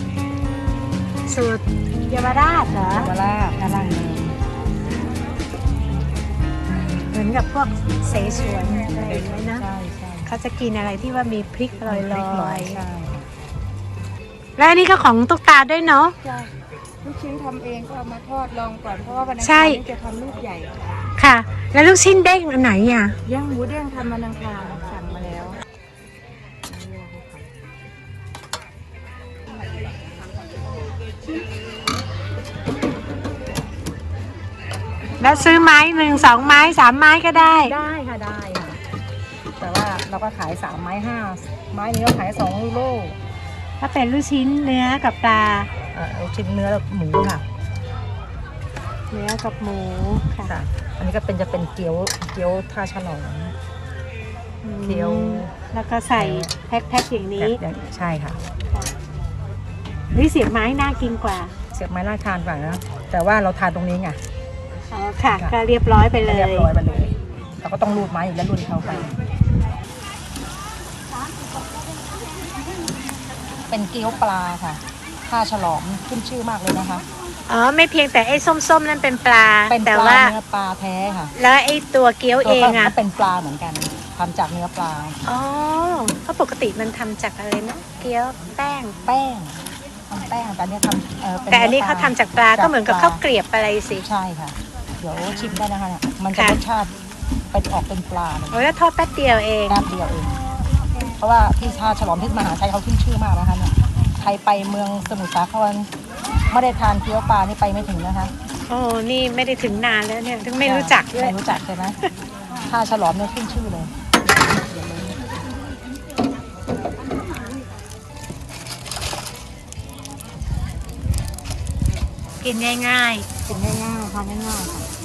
สูตรเยาวราชเหรอเวลาด้านล่างเลยเหมือนกับพวกเสฉวนอะไรอย่างเงี้ยนะใช่ใช่เขาจะกินอะไรที่ว่ามีพริกลอยพริกๆลอยใช่ค่ะและอันนี้ก็ของตุ๊กตาด้วยเนาะ จ้ะลูกชิ้นทำเองก็เอามาทอดลองก่อนเพราะว่าวันอังใช่ คารนี้จะทำลูกใหญ่ค่ะ แล้วลูกชิ้นเด้งอันไหนอะย่างหมูเด้งทำมันอังคาร แล้วซื้อไม้หนึ่งสองไม้สามไม้ก็ได้ ได้ค่ะได้ค่ะ แต่ว่าเราก็ขายสามไม้ห้าไม้นี้เราขายสองโลถ้าเป็นลูกชิ้นเนื้อกับปลาเอ่อเอาชิ้นเนื้อหมูค่ะเนื้อกับหมูค่ะค่ะ อันนี้ก็เป็นจะเป็นเกี๊ยวเกี๊ยวท่าฉลองอืมเกี๊ยวแล้วก็ใส่แพ็คๆอย่างนี้แบบใช่ค่ะ นี่เสียบไม้น่ากินกว่าเสียบไม้น่าทานกว่านะแต่ว่าเราทานตรงนี้ไงอ๋อค่ะค่ะ ก็เรียบร้อยไปเลยเรียบร้อยไปเลยเราก็ต้องรูดไม้อีกแล้วรูดเขาไป เป็นเกี๊ยวปลาค่ะท่าฉลองขึ้นชื่อมากเลยนะคะอ๋อไม่เพียงแต่ไอ้ส้มๆนั่นเป็นปลาเป็นปแต่ลาว่าเนื้อปลาแท้ค่ะแล้วไอ้ตัวเกี๊ยวเองอะก็เป็นปลาเหมือนกันทำจากเนื้อปลาอ๋อเพราะปกติมันทำจากอะไรนะเกี๊ยวแป้งแป้ง ทำแป้งแต่อันนี้ทำเออเป็นแต่อันนี้ปลเขาทำจากปลาก็เหมือนกับข้าวเกรียบอะไรสิ ใช่ค่ะ เดี๋ยวชิมได้นะคะเนี่ยมันจะค่ะ รสชาติเป็นออกเป็นปลาเลยโอ้ยแล้วทอดแป๊บเดียวเอง แป๊บเดียวเอง เพราะว่าที่ท่าฉลองที่มหาชัยเขาขึ้นชื่อมากนะคะเนี่ยใครไปเมืองสมุทรสาครไม่ได้ทานเกี๊ยวปลานี่ไปไม่ถึงนะคะ โอ้นี่ไม่ได้ถึงนานแล้วเนี่ยถึงไม่รู้จักด้วย ไม่รู้จักใช่ไหมท่าฉลอมเนี่ยขึ้นชื่อเลย กินง่ายกินง่ายๆทานง่ายๆค่ะ